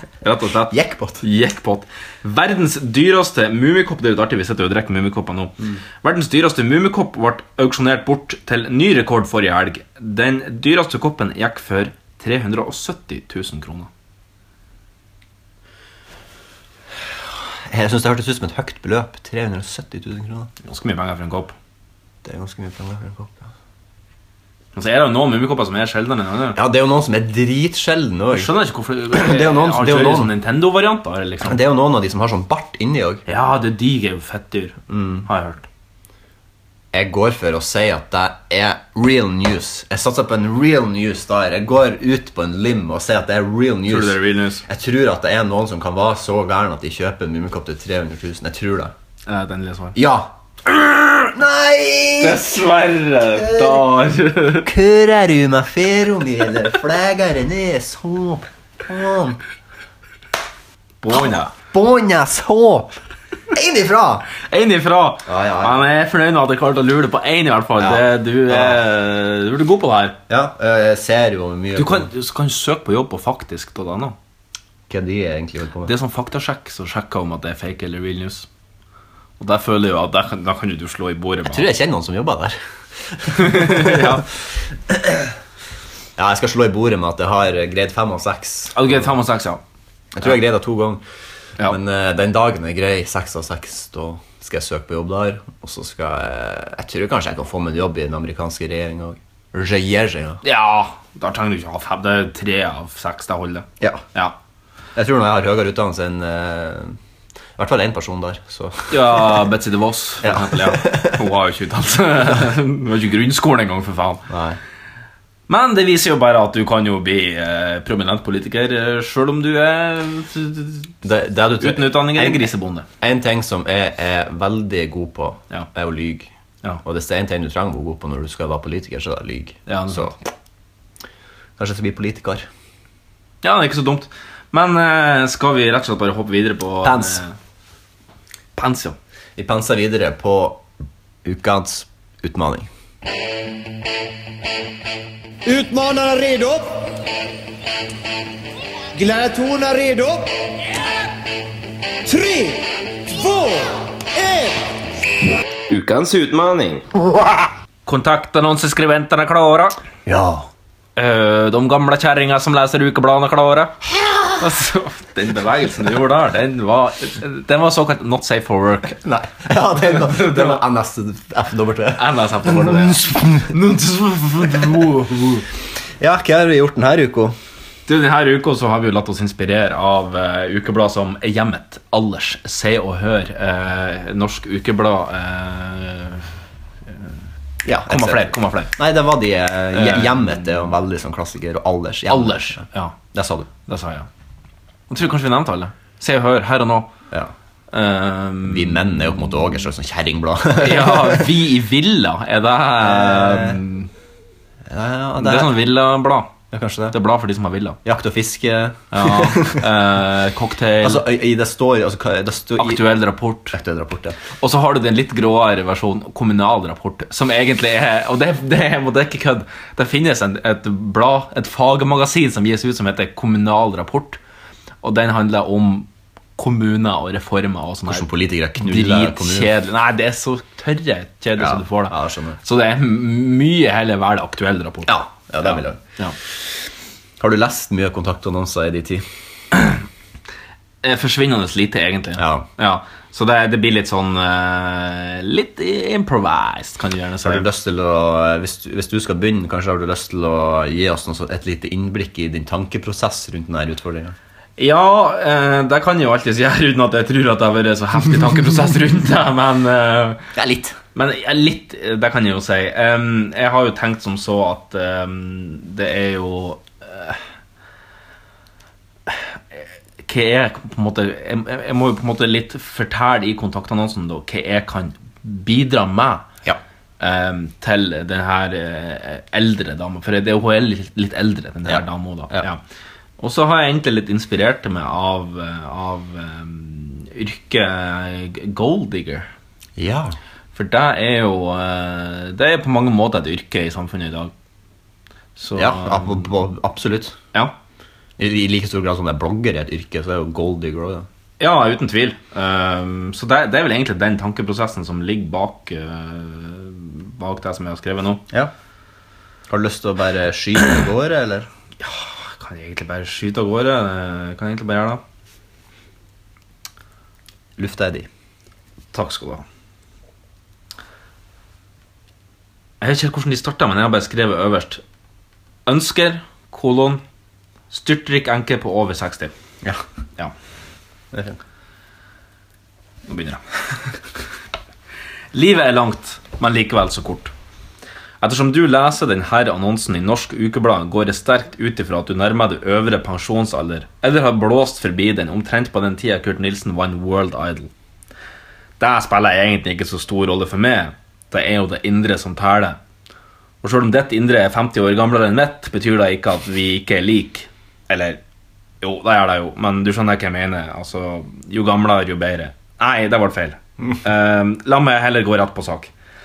Rett og slett. Jackpot. Jackpot. Verdens dyreste mummikopp Det er jo litt artig, vi sitter jo og drikker mummikopper nå. Mm. Verdens dyreste mummikopp ble auksjonert bort til ny rekord forrige helg. Den dyreste koppen gikk for 370 000 kroner. Jeg synes det hørtes ut som et høyt beløp. 370 000 kroner. Ganske mye penger for en kopp. Det er ganske mye penger for en kopp. Ja, Men så er det jo noen mummikopper som er sjeldnere enn andre. ja det er jo noen som er dritsjelden Jeg òg. skjønner ikke hvorfor er jo noen- det er jo Arrangerer noen- sånn Nintendo-varianter. liksom Det er jo noen av de som har sånn bart inni òg. Ja, det diger jo fettdyr, Mm. har jeg hørt. Jeg går for å si at det er real news. Jeg satser på en real news der. Jeg går ut på en lim og sier at det er real news. Tror du det er real news? Jeg tror at det er noen som kan være så gæren at de kjøper en mummikopp til 300 000. Jeg tror det. Eh, Det endelige svar. Ja! Nei! Dessverre, Dar. Kureruma feromile flegare ne så pan Bona. Bånda så Inn ifra! Én ifra. Ja, ja, ja. Men jeg er fornøyd med at jeg klarte å lure på én, i hvert fall. Ja. Det, du, er, du er god på det her. Ja, eh, jeg ser jo mye Du kan, du kan søke på jobb på faktisk.no. på hva de egentlig holder på med. Det er sånn faktasjekk som sjekker om at det er fake eller real news. Og der føler jeg jo at der, kan- da kan jo du slå i bordet med Jeg tror jeg kjenner noen som jobber der. ja. Ja, jeg skal slå i bordet med at jeg har greid fem og seks. Ok, fem og seks, ja. Jeg tror jeg greide det to ganger. Ja. Men eh, den dagen jeg greier seks av seks, da skal jeg søke på jobb der. Og så skal jeg Jeg tror kanskje jeg kan få meg en jobb i den amerikanske regjeringa òg. Jeg Ja, Da trenger du ikke ha fem. Det er tre av seks. Det holder. Ja. ja. tror når jeg har høyere utdannelse enn eh, I hvert fall én person der, så Ja, Betzy de Voss, for Ja. eksempel. Ja. Hun har jo ikke utdannelse. Hun har ikke grunnskolen engang, for faen. Nei. Men det viser jo bare at du kan jo bli eh, prominent politiker eh, sjøl om du er eh, uten Det, det du tre- utdanning eller Altså, En- grisebonde. En ting som jeg er veldig god på, Ja. er å lyge. Ja. Og hvis det er en ting du trenger å være god på når du skal være politiker, så er det lyge. Ja, det er så kanskje jeg skal bli politiker. Ja, det er ikke så dumt. Men eh, skal vi rett og slett bare hoppe videre på Pants. eh, Pants, ja. Vi penser videre på ukas utfordring. Utmanarna redo? Gladiatorerna redo? Tre, två, ett! Ukens utmaning. Kontaktannonseskribentene klare. Ja. Eh, de gamle kjerringa som leser ukebladene klare. Altså, den bevegelsen du gjorde der, den var, den var såkalt not safe for work. Nei. Ja, det var, det var NSFW. Enda safe for work. Ja, hva har vi gjort denne uka? Du, Denne uka så har vi jo latt oss inspirere av eh, ukeblad som Hjemmet, Allers, Se og Hør. eh, norsk ukeblad. Uh, Ja, kommer jeg ser. flere, kommer flere. Nei, det var de eh, hje- Hjemmet er jo en veldig sånn klassiker. Og alders. Hjemmet. Allers, ja. Det sa du. Det sa jeg. Jeg tror kanskje vi nevnte alle. Se og Hør, her og nå. Ja. Eh, Vi menn er jo på en måte òg et slags sånn kjerringblad. ja, Vi i Villa, er det eh, Ja, Det er sånn villablad. ja, kanskje Det er blad for de som har villa. Jakt og fiske. Ja, eh, cocktail, Altså, i, i det står, altså, hva- det står i, aktuell rapport. Aktuell rapport, ja. Og så har du den litt gråere versjonen, kommunal rapport, som egentlig er Og det, det, er- og det er ikke kødd. Det finnes en, et blad, et fagmagasin som gis ut som heter Kommunal rapport, og den handler om kommuner og reformer og sånn Hvordan her. politikere knuller kommuner. Dritkjedelig. Nei, det er så tørre kjedelig som du får det. ja, jeg skjønner. så det er m- mye heller være det aktuell rapport. Ja, ja, det vil jeg. Ja. Har du lest mye kontaktannonser i din tid? Eh, Forsvinnende lite, egentlig. Ja. Så det, det blir litt sånn eh, Litt improvised, kan du gjerne si. Har du lyst til å, eh, hvis, du, hvis du skal begynne, kanskje har du lyst til å gi oss noe, så- et lite innblikk i din tankeprosess rundt denne utfordringa? Ja, eh, det kan jeg jo alltids gjøre uten at jeg tror at det har vært så heftig tankeprosess rundt det, men eh, Ja, litt. Men jeg er litt eh, Det kan jeg jo si. Em, jeg har jo tenkt som så at em, det er jo eh, Hva jeg på en måte jeg, jeg jeg må jo på en måte litt fortelle i kontaktannonsen da, hva jeg kan bidra med Ja. em, Ehm, til den her eh, eldre dama. For det er jo hun er litt, litt eldre, den her Ja. dama. da. Ja. Ja. Og så har jeg egentlig litt inspirert meg av, eh, av em, yrket eh, gold digger. Ja. For det er jo eh, Det er på mange måter et yrke i samfunnet i dag. Så, Ja, ab- ab- absolutt. ja. eh, I, I like stor grad som det er blogger i et yrke, så er jo gold digger også det. Ja, uten tvil. Ehm, så det, det er vel egentlig den tankeprosessen som ligger bak, eh, bak det som jeg har skrevet nå. Ja. Har du lyst til å bare skyte av gårde, eller? Kan jeg egentlig bare skyte av gårde? Eh, Kan jeg egentlig bare gjøre det? Lufta er di. Takk skal du ha. Jeg vet ikke helt hvordan de starta, men jeg har bare skrevet øverst. Ønsker, kolon, styrtrik enke på over 60. Ja. Ja, Det er fint. nå begynner jeg. Livet er langt, men likevel så kort. Ettersom du leser denne annonsen i Norsk Ukeblad, går det sterkt ut ifra at du nærmer deg øvre pensjonsalder, eller har blåst forbi den omtrent på den tida Kurt Nilsen vant World Idol. Det spiller egentlig ikke så stor rolle for meg. Det er jo det indre som teller. Og selv om ditt indre er 50 år gamlere enn mitt, betyr det ikke at vi ikke er like. Eller Jo, det gjør det jo, men du skjønner hva jeg mener. Altså, jo gamlere, jo bedre. Nei, det ble feil. Eh, la meg heller gå rett på sak.